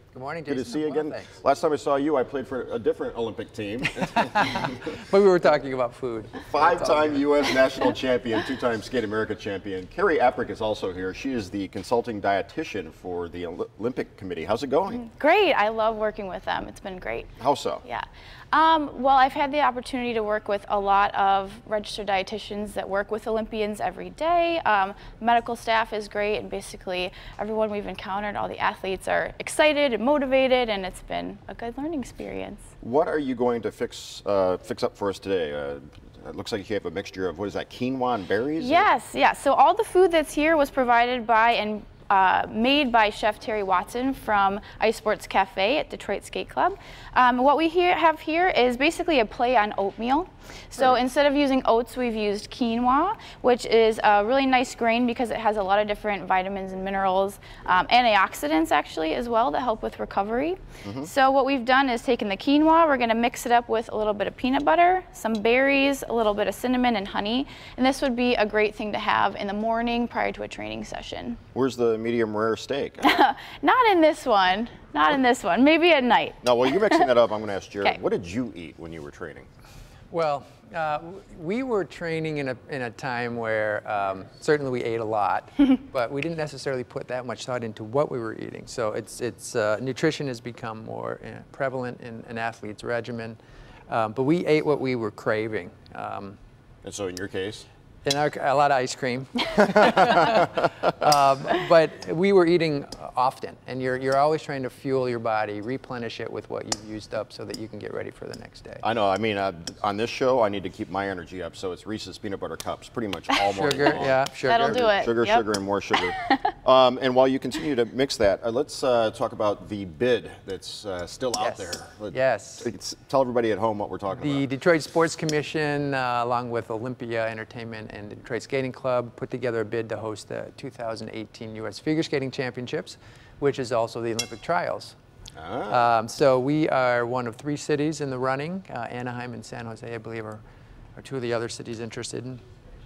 Good morning, Good to see you again. thanks. Last time I saw you, I played for a different Olympic team. But we were talking about food. Five-time U.S. national champion, two-time Skate America champion. Carrie Aprik is also here. She is the consulting dietitian for the Olympic Committee. How's it going? Great. I love working with them. It's been great. How so? Yeah. Um, well, I've had the opportunity to work with a lot of registered dietitians that work with Olympians every day. Um, medical staff is great, and basically everyone we've encountered, all the athletes are excited motivated, and it's been a good learning experience. What are you going to fix uh, fix up for us today? Uh, it looks like you have a mixture of what is that, quinoa and berries? Yes, yes. So all the food that's here was provided by and uh, made by Chef Terry Watson from Ice Sports Cafe at Detroit Skate Club. Um, what we here have here is basically a play on oatmeal. So instead of using oats, we've used quinoa, which is a really nice grain because it has a lot of different vitamins and minerals, um, antioxidants actually as well that help with recovery. So what we've done is taken the quinoa, we're going to mix it up with a little bit of peanut butter, some berries, a little bit of cinnamon and honey, and this would be a great thing to have in the morning prior to a training session. Where's the medium rare steak? Not in this one, not in this one, maybe at night. no, while you're mixing that up, I'm going to ask Jerod, Okay. what did you eat when you were training? Well, uh, we were training in a, in a time where um, certainly we ate a lot, but we didn't necessarily put that much thought into what we were eating. So it's, it's, uh, nutrition has become more uh, prevalent in an athlete's regimen. Um, but we ate what we were craving. Um, And so in your case? In our, a lot of ice cream. um, but we were eating often, and you're, you're always trying to fuel your body, replenish it with what you've used up so that you can get ready for the next day. I know. I mean, uh, on this show, I need to keep my energy up, so it's Reese's peanut butter cups pretty much all morning Sugar, long. yeah, sugar. That'll do it. Sugar, Yep. sugar, and more sugar. um, and while you continue to mix that, uh, let's uh, talk about the bid that's uh, still out Yes. there. Let- Yes. tell everybody at home what we're talking The about. The Detroit Sports Commission, uh, along with Olympia Entertainment and the Detroit Skating Club, put together a bid to host the 2018 U.S. Figure Skating Championships, which is also the Olympic Trials. Ah. Um, so we are one of three cities in the running. Uh, Anaheim and San Jose, I believe, are, are two of the other cities interested in,